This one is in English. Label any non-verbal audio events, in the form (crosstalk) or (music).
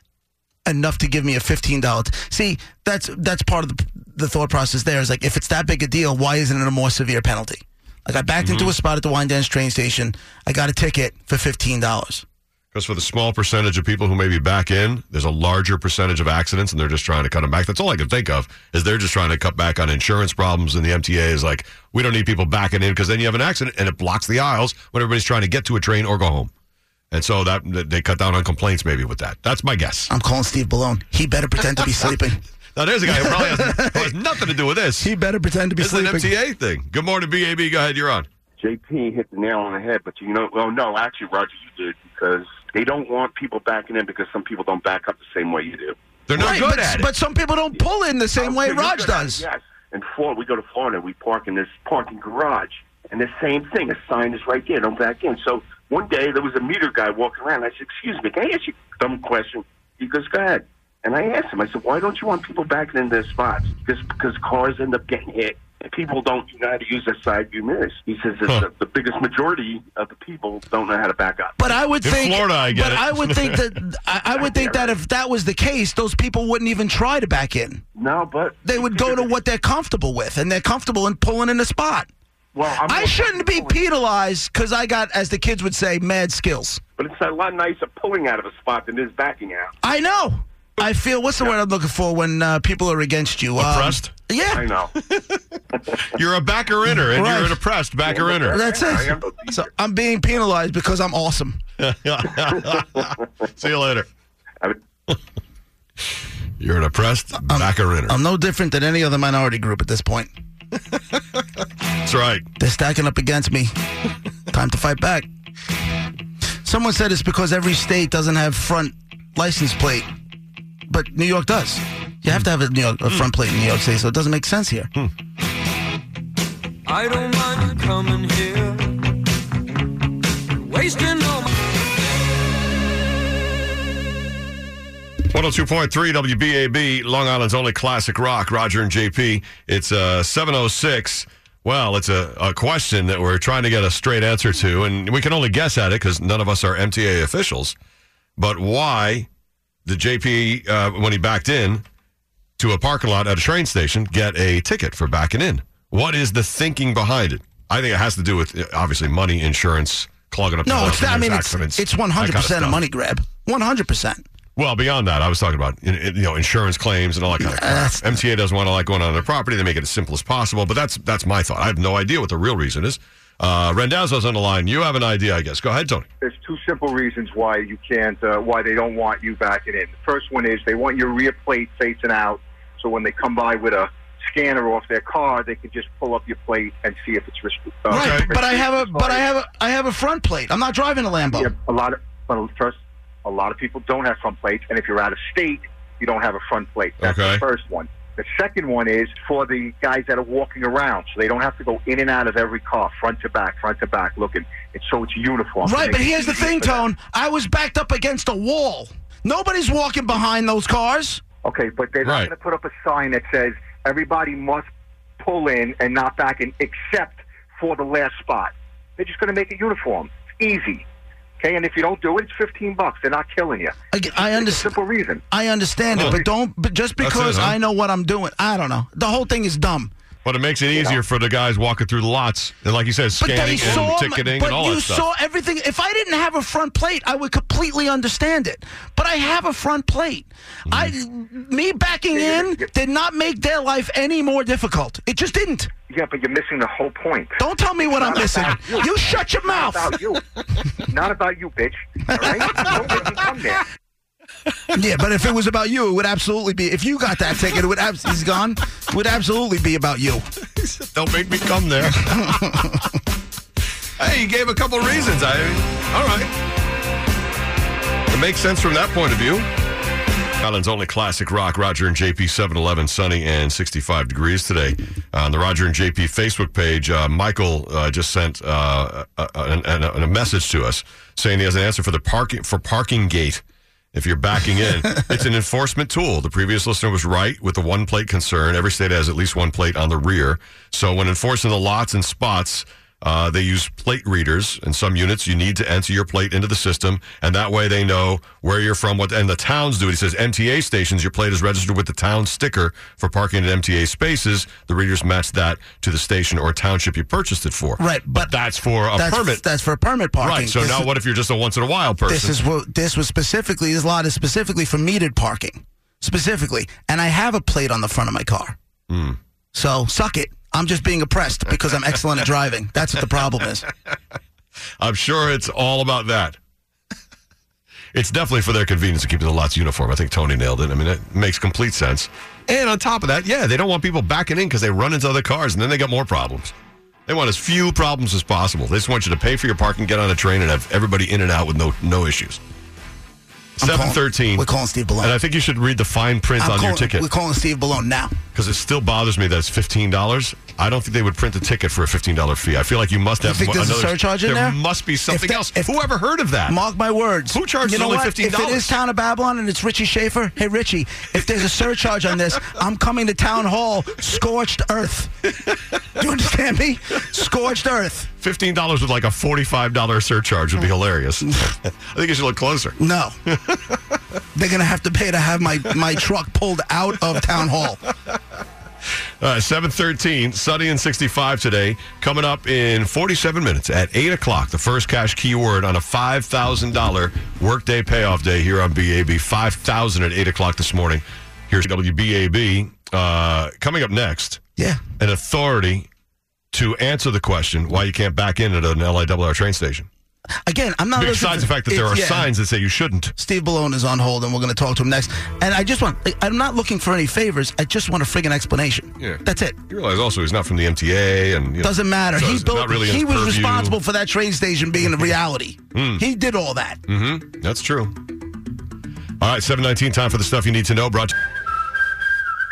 enough to give me a fifteen dollars? See, that's that's part of the, the thought process. There is like, if it's that big a deal, why isn't it a more severe penalty? Like I backed Mm-hmm. into a spot at the Wyandanch train station. I got a ticket for fifteen dollars. Because for the small percentage of people who maybe back in, there's a larger percentage of accidents, and they're just trying to cut them back. That's all I can think of is they're just trying to cut back on insurance problems, and the MTA is like, we don't need people backing in because then you have an accident and it blocks the aisles when everybody's trying to get to a train or go home. And so that they cut down on complaints maybe with that. That's my guess. I'm calling Steve Balone. He better pretend to be sleeping. Now there's a guy who probably has, who has nothing to do with this. (laughs) He better pretend to be This is an sleeping. MTA thing. Good morning, BAB. Go ahead, you're on. JP hit the nail on the head, but you know, well, no, actually, Roger, you did because they don't want people backing in because some people don't back up the same way you do. They're not Right, good but, at it. but some people don't pull in the same way Okay, you're Raj good at it, does. Yes. In Florida, we go to Florida, we park in this parking garage, and the same thing. A sign is right there, don't back in. So one day there was a meter guy walking around. I said, "Excuse me, can I ask you a dumb question?" He goes, "Go ahead." And I asked him, I said, "Why don't you want people backing in their spots? Just because cars end up getting hit." And people don't know how to use their side view mirrors. He says that Huh. the, the biggest majority of the people don't know how to back up. But I would In think Florida, I get but it. I would think that (laughs) I, I would think that if that was the case, those people wouldn't even try to back in. No, but They would go to what they're comfortable with, and they're comfortable in pulling in the spot. Well, I'm I more shouldn't be comfortable with- penalized because I got, as the kids would say, mad skills. But it's a lot nicer pulling out of a spot than it is backing out. I know. I feel what's the word I'm looking for when uh, people are against you? Um, Oppressed? I yeah, (laughs) know. you're a backer inner, and Right. you're an oppressed backer (laughs) inner. (laughs) that's I it. am a So I'm being penalized because I'm awesome. See you later. I would- You're an oppressed backer inner. I'm no different than any other minority group at this point. That's right. They're stacking up (laughs) against me. Time to fight back. Someone said it's because every state doesn't have front license plate, but New York does. You have to have a, New York, a front plate in New York City, so it doesn't make sense here. Hmm. I don't mind you coming here. Wasting all my 102.3 WBAB, Long Island's only classic rock, Roger and JP. It's uh, 706. Well, it's a, a question that we're trying to get a straight answer to, and we can only guess at it because none of us are MTA officials. But why did JP, uh, when he backed in to a parking lot at a train station, get a ticket for backing in? What is the thinking behind it? I think it has to do with uh, obviously money, insurance, clogging up. the No, roads, it's not. I mean, it's, accidents, it's that kind of 100% a stuff. money grab. 100%. Well, beyond that, I was talking about you know, you know insurance claims and all that kind of crap. that's- MTA doesn't want to like going on their property; they make it as simple as possible. But that's that's my thought. I have no idea what the real reason is. Uh, Rendazzo's on the line. You have an idea, I guess. Go ahead, Tony. there's two simple reasons why you can't, uh, why they don't want you backing in. The first one is they want your rear plate facing out, so when they come by with a scanner off their car, they can just pull up your plate and see if it's restricted. Uh, Okay. Right, but I have a, but I have a, I have a front plate. I'm not driving a Lambo. Yeah, a lot of, but first, a lot of people don't have front plates, and if you're out of state, you don't have a front plate. That's Okay. the first one. The second one is for the guys that are walking around, so they don't have to go in and out of every car, front to back, front to back, looking. It's so it's uniform. Right, It but makes (laughs) it here's the easier thing, for them. Tone. I was backed up against a wall. Nobody's walking behind those cars. Okay, but they're Right. not going to put up a sign that says everybody must pull in and not back in except for the last spot. They're just going to make it uniform. It's easy. Okay, and if you don't do it, it's 15 bucks. They're not killing you. I, I It's a understand. simple reason. I understand it, Oh. but don't. But just because it, huh? I know what I'm doing, I don't know. The whole thing is dumb. But it makes it easier for the guys walking through the lots, and like you said, But they scanning saw. and my- ticketing but and all you that stuff. saw everything. If I didn't have a front plate, I would completely understand it. But I have a front plate. Mm-hmm. I, me backing in did not make their life any more difficult. It just didn't. Yeah, but you're missing the whole point. Don't tell me what I'm missing. You shut your Not mouth. about you. not about you, bitch. All right? Don't make me come there. (laughs) Yeah, but if it was about you, it would absolutely be. If you got that ticket, it would. Abs- he's gone. It would absolutely be about you. Don't make me come there. (laughs) hey, you gave a couple reasons. I all right. It makes sense from that point of view. Island's only classic rock, Roger and JP, 711, sunny and 65 degrees today. On the Roger and JP Facebook page, uh, Michael uh, just sent uh, a, a, an- a, a message to us saying he has an answer for the parking for parking gate. If you're backing in, it's an enforcement tool. The previous listener was right with the one plate concern. Every state has at least one plate on the rear. So when enforcing the lots and spots, uh, they use plate readers. In some units, you need to enter your plate into the system, and that way they know where you're from. What and the towns do it. He says MTA stations, your plate is registered with the town sticker for parking at MTA spaces. The readers match that to the station or township you purchased it for. Right, but- that's for a that's, permit. That's for permit parking. right. So This now, is- what if you're just a once in a while person? This is what this was specifically. This lot is specifically for metered parking, specifically, and I have a plate on the front of my car. Hmm. So suck it. I'm just being oppressed because I'm excellent at driving. That's what the problem is. I'm sure it's all about that. it's definitely for their convenience to keep the lots uniform. I think Tony nailed it. I mean, it makes complete sense. And on top of that, yeah, they don't want people backing in because they run into other cars and then they got more problems. They want as few problems as possible. They just want you to pay for your parking, get on a train, and have everybody in and out with no no issues. I'm calling- Seven thirteen. We're calling Steve And I Balone. think you should read the fine print I'm on calling- your ticket We're calling Steve Balone now. because it still bothers me that it's fifteen dollars. I don't think they would print a ticket for a fifteen dollar fee. I feel like you must have think there's a another surcharge in there? must be something that- else. if- Whoever heard of that? Mark my words. Who charges you know only what? If $15? it is Town of Babylon and it's Richie Schaefer, hey Richie, if there's a surcharge on this, I'm coming to Town Hall, scorched earth. You understand me? Scorched earth. Fifteen dollars with like a forty-five dollar surcharge Hmm. would be hilarious. (laughs) I think you should look closer. No. They're gonna have to pay to have my, my truck pulled out of Town Hall. Uh, Seven thirteen, sunny and sixty-five today. Coming up in forty-seven minutes at eight o'clock. The first cash keyword on a five thousand dollar workday payoff day here on BAB. Five thousand at eight o'clock this morning. Here's WBAB. Uh, coming up next, Yeah. an authority to answer the question why you can't back in at an LIRR train station. Again, I'm not. Besides the fact that there are signs. signs that say you shouldn't. Steve Balone is on hold, and we're going to talk to him next. And I just want, I'm not looking for any favors. I just want a friggin' explanation. Yeah. That's it. You realize also he's not from the MTA and you know, Doesn't matter. so he it's built, not really in he his was purview. Mm. responsible for that train station being a reality. He did all that. Mm-hmm. That's true. All right, 719 time for the stuff you oh need to know. Brought to